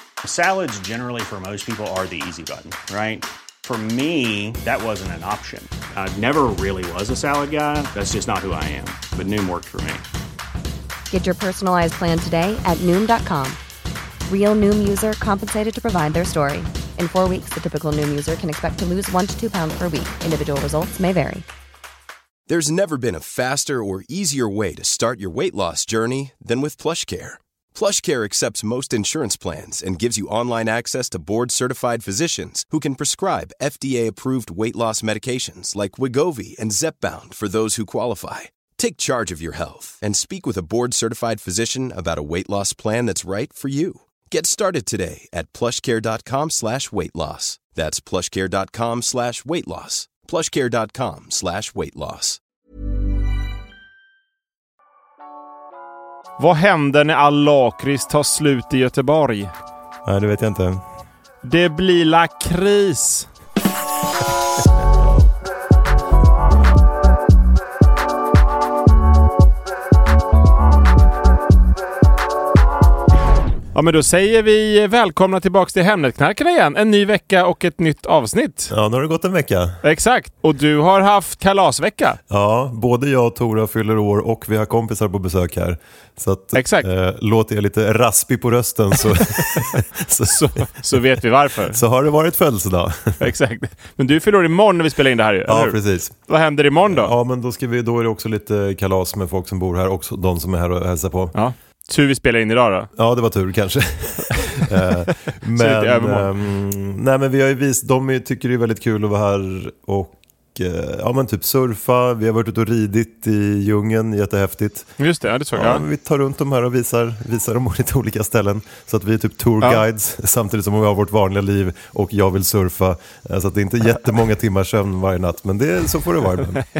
Salads, generally, for most people, are the easy button, right? For me, that wasn't an option. I never really was a salad guy. That's just not who I am. But Noom worked for me. Get your personalized plan today at Noom.com. Real Noom user compensated to provide their story. In four weeks, the typical Noom user can expect to lose one to two pounds per week. Individual results may vary. There's never been a faster or easier way to start your weight loss journey than with PlushCare. PlushCare accepts most insurance plans and gives you online access to board-certified physicians who can prescribe FDA-approved weight loss medications like Wigovi and Zepbound for those who qualify. Take charge of your health and speak with a board-certified physician about a weight loss plan that's right for you. Get started today at plushcare.com slash weight loss. That's plushcare.com slash weight loss. plushcare.com slash weight loss. Vad händer när all lakrits tar slut i Göteborg? Nej, det vet jag inte. Det blir lakrits! Ja, men då säger vi välkomna tillbaks till Hemnetknarkarna igen. En ny vecka och ett nytt avsnitt. Ja, nu har det gått en vecka. Exakt. Och du har haft kalasvecka. Ja, både jag och Tora fyller år och vi har kompisar på besök här. Så att, Exakt. Eh, låter jag lite raspig på rösten så, så, så, Så vet vi varför. har det varit födelsedag. Exakt. Men du fyller år imorgon när vi spelar in det här ju, eller ja, hur? precis. Vad händer imorgon då? Ja, men då, ska vi, då är det också lite kalas med folk som bor här, också de som är här och hälsar på. Ja. Tur vi spelar in idag då. Ja, det var tur kanske. Eh, Så men, lite övermål. ehm, nej, men vi har ju vis, de är- tycker det är väldigt kul att vara här och eh, ja, men typ surfa. Vi har varit ute och ridit i djungen, jättehäftigt. Just det, ja, det såg Ja, jag. men vi tar runt dem här och visar, visar dem på lite olika ställen. Så att vi är typ tourguides samtidigt som vi har vårt vanliga liv och jag vill surfa. Eh, Så att det är inte jättemånga timmars sömn varje natt, men det, så får det vara. ibland.